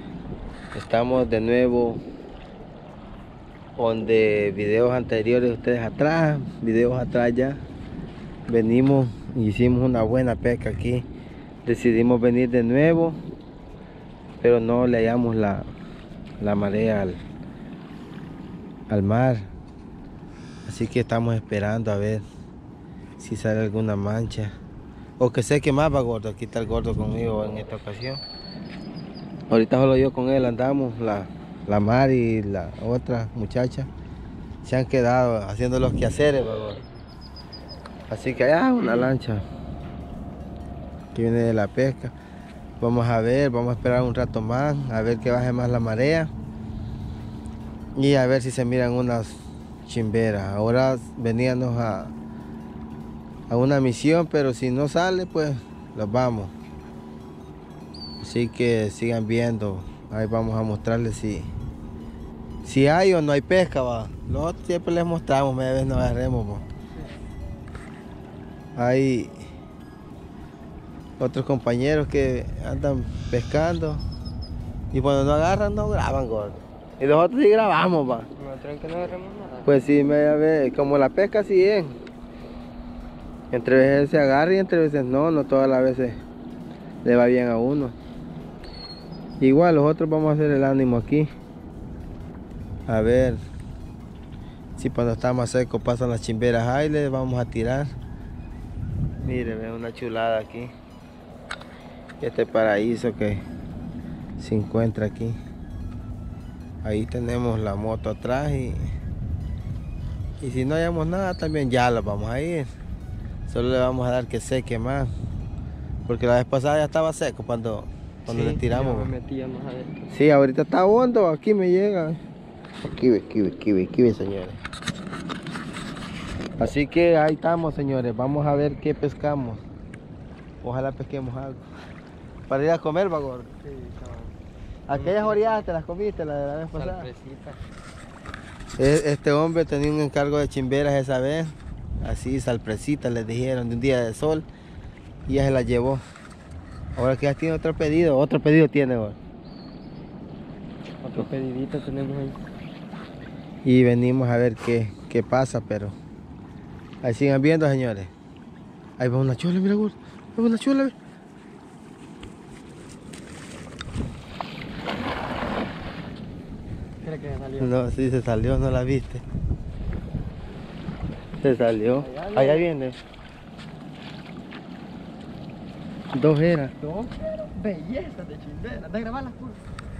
estamos de nuevo donde videos anteriores ustedes atrás, videos atrás ya, venimos y hicimos una buena pesca aquí. Decidimos venir de nuevo, pero no le hallamos la, la marea al, al mar. Así que estamos esperando a ver si sale alguna mancha. O que sé que más va gordo. Aquí está el gordo conmigo en esta ocasión. Ahorita solo yo con él andamos. La, la Mar y la otra muchacha se han quedado haciendo los quehaceres. Así que allá una lancha que viene de la pesca. Vamos a ver, vamos a esperar un rato más, a ver que baje más la marea. Y a ver si se miran unas chimberas. Ahora veníamos a, a una misión, pero si no sale, pues los vamos. Así que sigan viendo. Ahí vamos a mostrarles si, si hay o no hay pesca. Va. Los siempre les mostramos, media vez nos agarremos. Hay otros compañeros que andan pescando y cuando no agarran no graban gordo. Y nosotros sí grabamos, va. que no agarremos nada. Pues sí, media vez, como la pesca sí es. Entre veces se agarra y entre veces no, no todas las veces le va bien a uno. Igual nosotros vamos a hacer el ánimo aquí. A ver si cuando está más seco pasan las chimberas ahí le vamos a tirar. Mire, ve una chulada aquí. Este paraíso que se encuentra aquí. Ahí tenemos la moto atrás y, y si no hayamos nada también ya lo vamos a ir. Solo le vamos a dar que seque más. Porque la vez pasada ya estaba seco cuando, cuando le tiramos. Me metía más adentro. Sí, ahorita está hondo, aquí me llega. Aquí ve, aquí ve, aquí ve, aquí ve, señores. Así que ahí estamos, señores. Vamos a ver qué pescamos. Ojalá pesquemos algo. Para ir a comer, va gordo. Sí, Aquellas oreadas te las comiste la de la vez pasada. Sorpresita. E- Este hombre tenía un encargo de chimberas esa vez. Así, salpresitas les dijeron de un día de sol. Y ya se las llevó. Ahora que ya tiene otro pedido. Otro pedido tiene ahora. Otro pedidito tenemos ahí. Y venimos a ver qué, qué pasa, pero ahí sigan viendo, señores. Ahí va una chula, mira, gordo. Ahí va una chula, ve. ¿Qué que salió? No, sí se salió, no la viste. Se salió. Allá Allá viene. Dos eran. Dos bellezas de chimbera. De grabar las curvas.